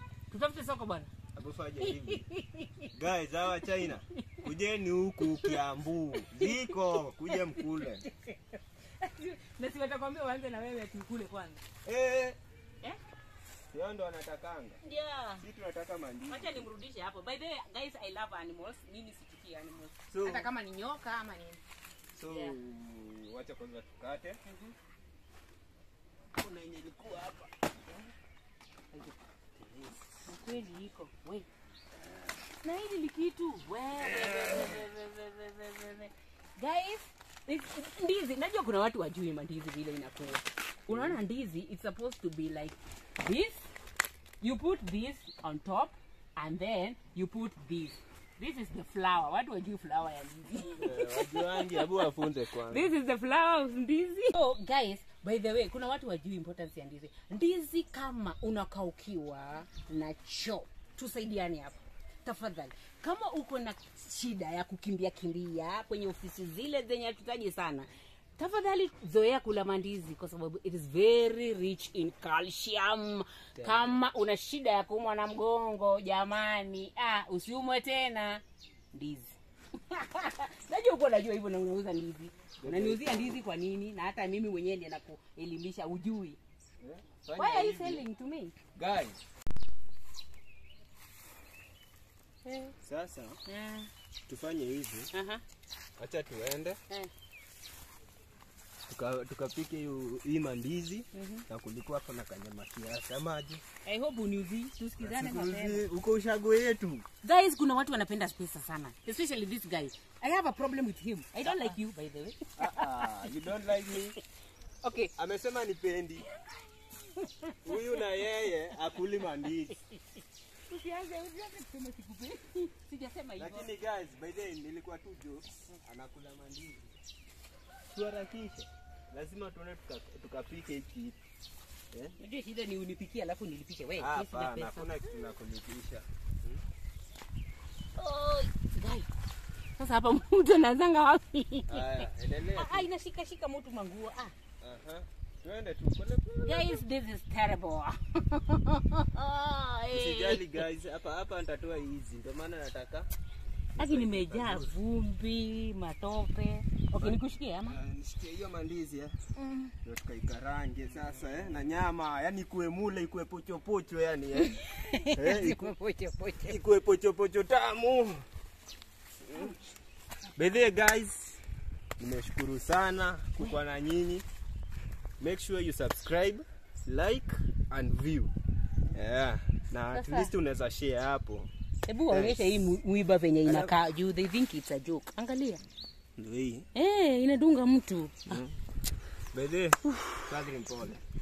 tutafute soko bwana. hapo fanya hivi. Guys, hawa China. Kujeni huku Kiambu. Ziko, kuje mkule. Na si watakwambia waanze na wewe tukule kwanza. Eh, Eh? sio ndo wanatakanga. Yeah. Sisi tunataka mandizi. Acha nimrudishe hapo. By the way, guys, I love animals. Mimi sichuki animals. So- Hata kama ni nyoka ama nini. So, Yeah. wacha kwanza tukate. Mhm. Kuna yenye ilikuwa hapa. Na kweli iko we na hili ni kitu guys ndizi najua kuna watu wajui mandizi vile inakuwa unaona ndizi it's supposed to be like this you put this on top and then you put this this is the flower watu wajui flower ya ndizi this is the flower of ndizi so guys by the way, kuna watu wajui importance ya ndizi. Ndizi kama unakaukiwa na choo, tusaidiane hapo tafadhali. Kama uko na shida ya kukimbia kimbia kwenye ofisi zile zenye hatutaji sana, tafadhali zoea kula mandizi kwa sababu it is very rich in calcium. Kama una shida ya kuumwa na mgongo, jamani, ah, usiumwe tena ndizi najua uko najua hivyo na unauza ndizi unaniuzia ndizi kwa nini? Na hata mimi mwenyewe ndiye nakuelimisha ujui Yeah, why are you selling to me? Guys, Hey. sasa yeah, tufanye hivi. aha, Acha tuende. Eh, tuka- tukapike hiyo- hii mandizi mhm. na kulikuwa kuna kanyama kiasi amaji. I hope uniuzii tusikizane mapema Uko ushago yetu. guys kuna watu wanapenda pesa sana especially this guy i have a problem with him i don't like you by the way Ah, ah, you don't like me. okay Amesema nipendi. Huyu na yeye akuli mandizi. usianze usianze kusema sikupendi sijasema hivyo Lakini guys, by the way nilikuwa tu jokes. Anakula mandizi. Tuharakishe. Lazima tuone tuka- tukapike hiki kitu. Eh? unajua shida ni unipikie alafu nilipishe wewe. Ah, Hapana, pesa hakuna kitu na kunipisha. Oh, guys. Sasa hapa mtu anazanga wapi? Haya, endelea. Ah, ah, inashika shika mtu manguo. Ah. Aha. Tuende tu pole pole. Guys, this is terrible. Usijali guys, hapa hapa nitatoa hizi. Ndio maana nataka Haki nimejaa vumbi, matope. Okay, nikushikie ama? Ah, nishikie hiyo mandizi eh. Mm. Ndio tukaikarange sasa eh, na nyama, yani ikuwe mule, ikue pocho pocho yani eh. eh iku, pocho pocho. ikuwe pocho pocho tamu. By the guys, nimeshukuru sana kukwa na nyinyi. make sure you subscribe like and view yeah. na at least unaweza share hapo hebu waonyeshe hii mu- mwiba venye inakaa juu. They think it's a joke. Angalia. Ndio hii. Eh inadunga mtu. The way, Catherine pole